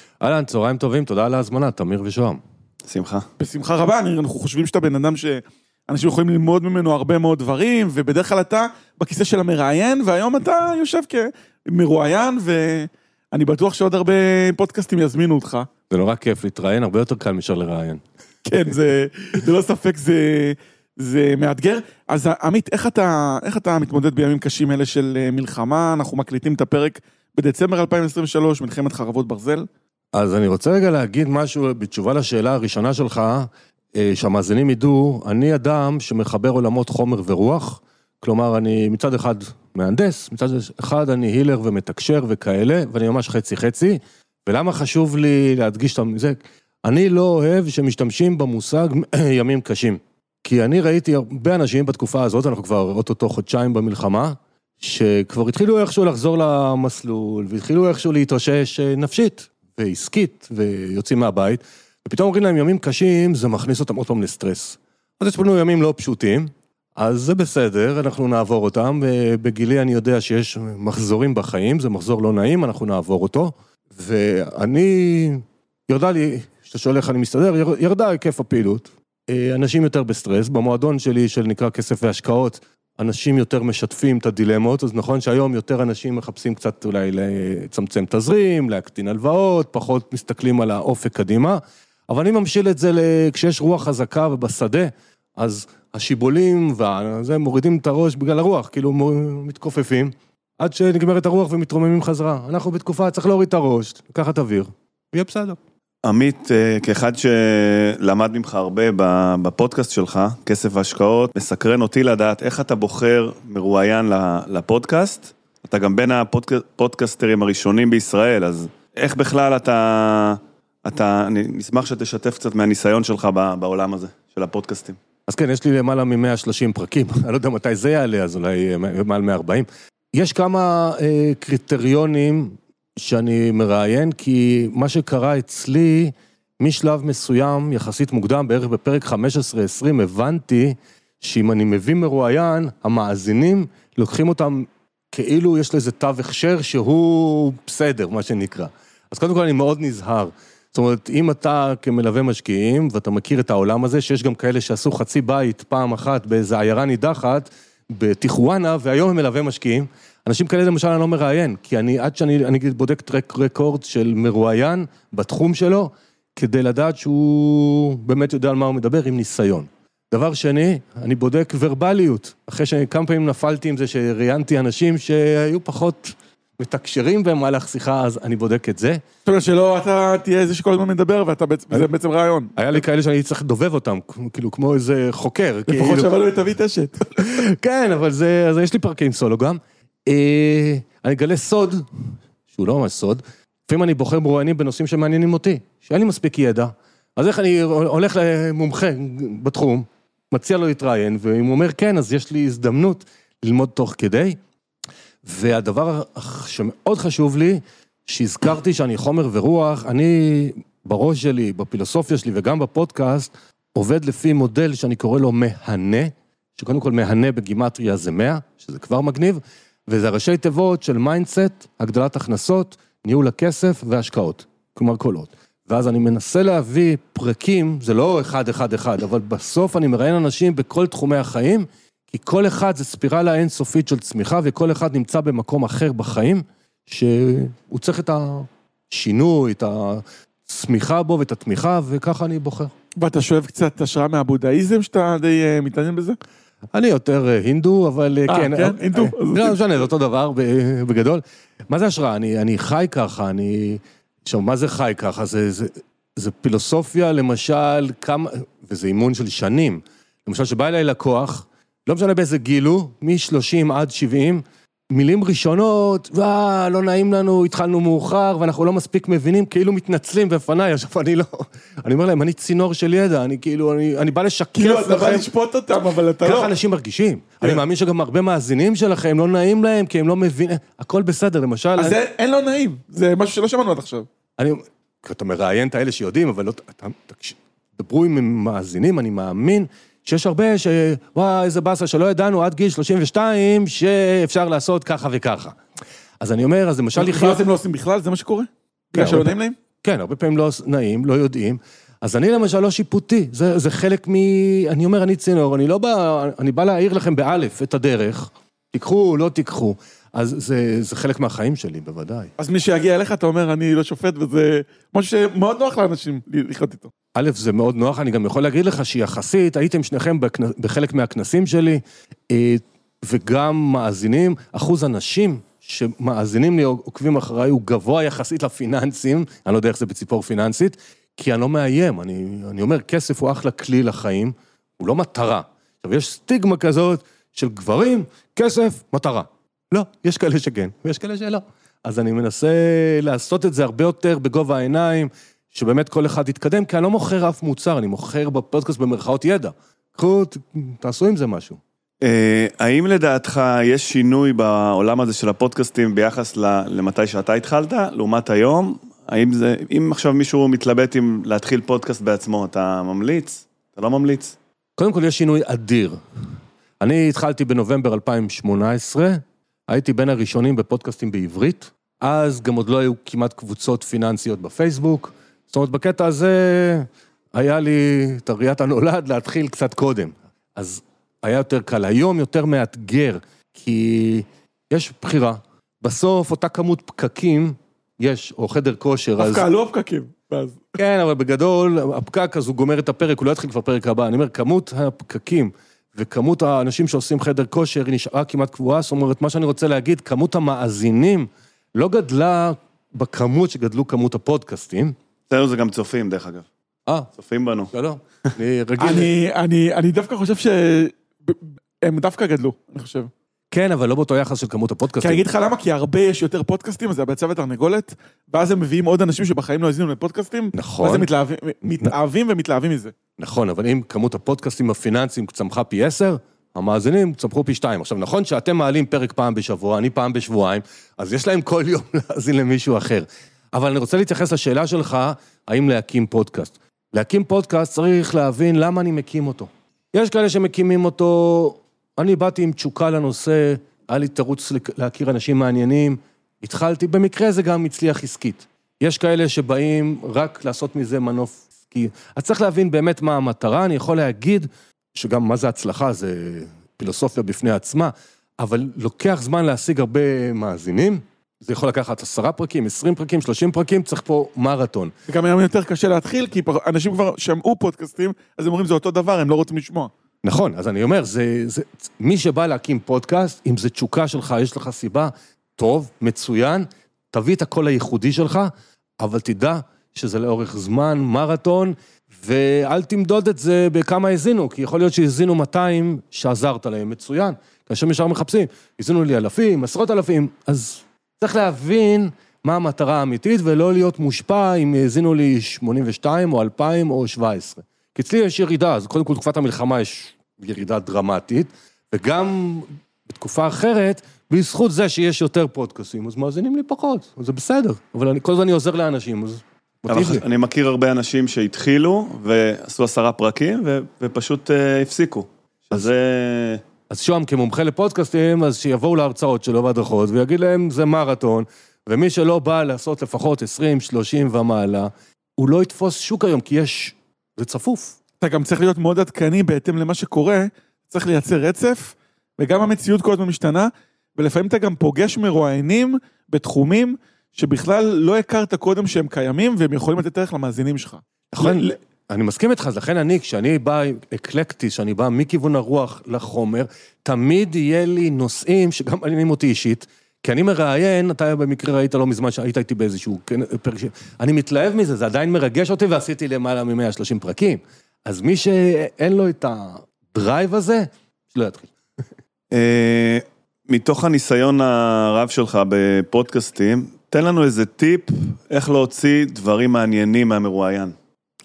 אהלן, צהריים טובים, תודה על ההזמנה, תמיר ושוהם. שמחה. בשמחה רבה, אנחנו חושבים שאתה בן אדם שאנשים יכולים ללמוד ממנו הרבה מאוד דברים, ובדרך כלל אתה בכיסא של המראיין, והיום אתה יושב כמרואיין, ואני בטוח שעוד הרבה פודקאסטים יזמינו אותך. זה נורא כיף להתראיין, הרבה יותר קל מאשר לראיין. כן, זה, זה לא ספק, זה, זה מאתגר. אז עמית, איך אתה, איך אתה מתמודד בימים קשים אלה של אה, מלחמה? אנחנו מקליטים את הפרק בדצמבר 2023, מלחמת חרבות ברזל. אז אני רוצה רגע להגיד משהו בתשובה לשאלה הראשונה שלך, אה, שהמאזינים ידעו, אני אדם שמחבר עולמות חומר ורוח, כלומר, אני מצד אחד מהנדס, מצד אחד אני הילר ומתקשר וכאלה, ואני ממש חצי-חצי, ולמה חשוב לי להדגיש את זה? אני לא אוהב שמשתמשים במושג ימים קשים. כי אני ראיתי הרבה אנשים בתקופה הזאת, אנחנו כבר אוטוטו חודשיים במלחמה, שכבר התחילו איכשהו לחזור למסלול, והתחילו איכשהו להתאושש אה, נפשית ועסקית, ויוצאים מהבית, ופתאום אומרים להם ימים קשים, זה מכניס אותם עוד פעם לסטרס. אז יש לנו ימים לא פשוטים, אז זה בסדר, אנחנו נעבור אותם, ובגילי אני יודע שיש מחזורים בחיים, זה מחזור לא נעים, אנחנו נעבור אותו, ואני, ירדה לי, כשאתה שואל איך אני מסתדר, ירדה היקף הפעילות. אה, אנשים יותר בסטרס, במועדון שלי, של נקרא כסף והשקעות, אנשים יותר משתפים את הדילמות, אז נכון שהיום יותר אנשים מחפשים קצת אולי לצמצם תזרים, להקטין הלוואות, פחות מסתכלים על האופק קדימה, אבל אני ממשיל את זה כשיש רוח חזקה ובשדה, אז השיבולים וזה מורידים את הראש בגלל הרוח, כאילו מתכופפים, עד שנגמרת הרוח ומתרוממים חזרה. אנחנו בתקופה, צריך להוריד את הראש, לקחת אוויר, ויהיה בסדר. עמית, אה, כאחד שלמד ממך הרבה בפודקאסט שלך, כסף והשקעות, מסקרן אותי לדעת איך אתה בוחר מרואיין לפודקאסט. אתה גם בין הפודקסטרים הראשונים בישראל, אז איך בכלל אתה, אתה, אני נשמח שתשתף קצת מהניסיון שלך בעולם הזה, של הפודקאסטים. אז כן, יש לי למעלה מ-130 פרקים, אני לא יודע מתי זה יעלה, אז אולי מעל 140. יש כמה אה, קריטריונים שאני מראיין, כי מה שקרה אצלי, משלב מסוים, יחסית מוקדם, בערך בפרק 15-20, הבנתי שאם אני מביא מרואיין, המאזינים לוקחים אותם כאילו יש לזה תו הכשר שהוא בסדר, מה שנקרא. אז קודם כל אני מאוד נזהר. זאת אומרת, אם אתה כמלווה משקיעים, ואתה מכיר את העולם הזה, שיש גם כאלה שעשו חצי בית פעם אחת באיזה עיירה נידחת, בטיחואנה, והיום הם מלווה משקיעים, אנשים כאלה למשל אני לא מראיין, כי אני, עד שאני אני בודק טרק רקורד של מרואיין בתחום שלו, כדי לדעת שהוא באמת יודע על מה הוא מדבר עם ניסיון. דבר שני, אני בודק ורבליות. אחרי שכמה פעמים נפלתי עם זה שראיינתי אנשים שהיו פחות מתקשרים במהלך שיחה, אז אני בודק את זה. זאת אומרת שלא אתה תהיה זה שכל הזמן מדבר וזה בעצם רעיון. היה לי כאלה שאני צריך לדובב אותם, כאילו כמו איזה חוקר. לפחות כאילו. את אבית אשת. כן, אבל זה, אז יש לי פרקים סולו גם. אה, אני אגלה סוד, שהוא לא ממש סוד, לפעמים אני בוחר מרואיינים בנושאים שמעניינים אותי, שאין לי מספיק ידע. אז איך אני הולך למומחה בתחום, מציע לו להתראיין, ואם הוא אומר כן, אז יש לי הזדמנות ללמוד תוך כדי. והדבר שמאוד חשוב לי, שהזכרתי שאני חומר ורוח, אני בראש שלי, בפילוסופיה שלי וגם בפודקאסט, עובד לפי מודל שאני קורא לו מהנה, שקודם כל מהנה בגימטריה זה 100, שזה כבר מגניב, וזה ראשי תיבות של מיינדסט, הגדלת הכנסות, ניהול הכסף והשקעות, כלומר קולות. ואז אני מנסה להביא פרקים, זה לא אחד, אחד, אחד, אבל בסוף אני מראיין אנשים בכל תחומי החיים, כי כל אחד זה ספירלה אינסופית של צמיחה, וכל אחד נמצא במקום אחר בחיים, שהוא צריך את השינוי, את הצמיחה בו ואת התמיכה, וככה אני בוחר. ואתה שואב קצת השראה מהבודהיזם, שאתה די uh, מתעניין בזה? אני יותר אה, הינדו, אבל 아, אה, כן. כן, הינדו. לא משנה, זה אותו דבר בגדול. מה זה השראה? אני, אני חי ככה, אני... עכשיו, מה זה חי ככה? זה, זה, זה פילוסופיה, למשל, כמה... וזה אימון של שנים. למשל, שבא אליי לקוח, לא משנה באיזה גיל הוא, מ-30 עד 70, מילים ראשונות, וואה, לא נעים לנו, התחלנו מאוחר, ואנחנו לא מספיק מבינים, כאילו מתנצלים בפניי, עכשיו אני לא... אני אומר להם, אני צינור של ידע, אני כאילו, אני, אני בא לשקף כאילו, אתה בא. לשפוט אותם, אבל אתה ככה לא. אנשים מרגישים. אני מאמין שגם הרבה מאזינים שלכם, לא נעים להם, כי הם לא מבינים, הכל בסדר, למשל... אז אני- זה- אין לו נעים, זה משהו שלא שמענו עד עכשיו. אני, אתה מראיין את האלה שיודעים, אבל לא, אתה, דברו עם מאזינים, אני מאמין שיש הרבה ש... וואי, איזה באסה שלא ידענו עד גיל 32 שאפשר לעשות ככה וככה. אז אני אומר, אז למשל לחיות... ואז הם לא עושים בכלל, זה מה שקורה? כן, שלא נעים להם? כן, הרבה פעמים לא נעים, לא יודעים. אז אני למשל לא שיפוטי, זה, זה חלק מ... אני אומר, אני צינור, אני לא בא... אני בא להעיר לכם באלף את הדרך, תיקחו, לא תיקחו. אז זה, זה חלק מהחיים שלי, בוודאי. אז מי שיגיע אליך, אתה אומר, אני לא שופט, וזה משהו שמאוד נוח לאנשים לחיות איתו. א', זה מאוד נוח, אני גם יכול להגיד לך שיחסית, הייתם שניכם בחלק מהכנסים שלי, אה, וגם מאזינים, אחוז אנשים שמאזינים לי, עוקבים אחריי, הוא גבוה יחסית לפיננסים, אני לא יודע איך זה בציפור פיננסית, כי אני לא מאיים, אני, אני אומר, כסף הוא אחלה כלי לחיים, הוא לא מטרה. עכשיו, יש סטיגמה כזאת של גברים, כסף, מטרה. לא, יש כאלה שכן, ויש כאלה שלא. אז אני מנסה לעשות את זה הרבה יותר בגובה העיניים, שבאמת כל אחד יתקדם, כי אני לא מוכר אף מוצר, אני מוכר בפודקאסט במרכאות ידע. קחו, תעשו עם זה משהו. אה, האם לדעתך יש שינוי בעולם הזה של הפודקאסטים ביחס למתי שאתה התחלת, לעומת היום? האם זה, אם עכשיו מישהו מתלבט אם להתחיל פודקאסט בעצמו, אתה ממליץ? אתה לא ממליץ? קודם כל, יש שינוי אדיר. אני התחלתי בנובמבר 2018, הייתי בין הראשונים בפודקאסטים בעברית, אז גם עוד לא היו כמעט קבוצות פיננסיות בפייסבוק. זאת אומרת, בקטע הזה היה לי את הראיית הנולד להתחיל קצת קודם. אז היה יותר קל. היום יותר מאתגר, כי יש בחירה. בסוף אותה כמות פקקים יש, או חדר כושר, אז... דווקא עלו הפקקים. ואז- כן, אבל בגדול, הפקק, אז הוא גומר את הפרק, הוא לא יתחיל כבר פרק הבא. אני אומר, כמות הפקקים וכמות האנשים שעושים חדר כושר היא נשארה כמעט קבועה, זאת אומרת, מה שאני רוצה להגיד, כמות המאזינים לא גדלה בכמות שגדלו כמות הפודקאסטים. אצלנו זה גם צופים, דרך אגב. אה, צופים בנו. שלום. אני רגיל... אני, אני, אני דווקא חושב שהם דווקא גדלו, אני חושב. כן, אבל לא באותו יחס של כמות כי הפודקאסטים. אני אגיד לך למה, כי הרבה יש יותר פודקאסטים, אז זה הביצה ותרנגולת, ואז הם מביאים עוד אנשים שבחיים לא האזינו לפודקאסטים, נכון. ואז הם מתלהבים, מתאהבים ומתלהבים מזה. נכון, אבל אם כמות הפודקאסטים הפיננסיים צמחה פי עשר, המאזינים צמחו פי שתיים. עכשיו, נכון שאתם מעלים פרק פעם בשבוע, אני פעם בשבועיים, אז יש להם כל יום להאזין למישהו אחר. אבל אני רוצה להתייחס לשאלה שלך, האם להקים פודקאסט. להקים פודקאסט צריך להבין למה אני מקים אותו. יש כאלה שמקימים אותו, אני באתי עם תשוקה לנושא, היה לי תירוץ להכיר אנשים מעניינים, התחלתי, במקרה זה גם הצליח עסקית. יש כאלה שבאים רק לעשות מזה מנוף עסקי. אז צריך להבין באמת מה המטרה, אני יכול להגיד שגם מה זה הצלחה, זה פילוסופיה בפני עצמה, אבל לוקח זמן להשיג הרבה מאזינים, זה יכול לקחת עשרה פרקים, עשרים פרקים, שלושים פרקים, צריך פה מרתון. וגם היום יותר קשה להתחיל, כי אנשים כבר שמעו פודקאסטים, אז הם אומרים זה אותו דבר, הם לא רוצים לשמוע. נכון, אז אני אומר, זה, זה, מי שבא להקים פודקאסט, אם זו תשוקה שלך, יש לך סיבה, טוב, מצוין, תביא את הקול הייחודי שלך, אבל תדע שזה לאורך זמן, מרתון, ואל תמדוד את זה בכמה האזינו, כי יכול להיות שהאזינו 200 שעזרת להם, מצוין. כאשר ישר מחפשים, האזינו לי אלפים, עשרות אלפים, אז צריך להבין מה המטרה האמיתית, ולא להיות מושפע אם האזינו לי 82 או 2,000 או 17. כי אצלי יש ירידה, אז קודם כל תקופת המלחמה יש ירידה דרמטית, וגם בתקופה אחרת, בזכות זה שיש יותר פודקאסים, אז מאזינים לי פחות, אז זה בסדר. אבל אני, כל הזמן אני עוזר לאנשים, אז. אני מכיר הרבה אנשים שהתחילו ועשו עשרה פרקים ו- ופשוט אה, הפסיקו. שזה... אז שוהם כמומחה לפודקאסטים, אז שיבואו להרצאות שלו והדרכות, ויגיד להם, זה מרתון, ומי שלא בא לעשות לפחות 20, 30 ומעלה, הוא לא יתפוס שוק היום, כי יש... זה צפוף. אתה גם צריך להיות מאוד עדכני בהתאם למה שקורה, צריך לייצר רצף, וגם המציאות כל הזמן משתנה, ולפעמים אתה גם פוגש מרואיינים בתחומים שבכלל לא הכרת קודם שהם קיימים, והם יכולים לתת ערך למאזינים שלך. נכון, אני מסכים איתך, אז לכן אני, כשאני בא אקלקטי, שאני בא מכיוון הרוח לחומר, תמיד יהיה לי נושאים שגם מעניינים אותי אישית, כי אני מראיין, אתה במקרה ראית לא מזמן שהיית איתי באיזשהו כן, פרק, אני מתלהב מזה, זה עדיין מרגש אותי ועשיתי למעלה מ-130 פרקים. אז מי שאין לו את הדרייב הזה, שלא יתחיל. אה, מתוך הניסיון הרב שלך בפודקאסטים, תן לנו איזה טיפ איך להוציא דברים מעניינים מהמרואיין.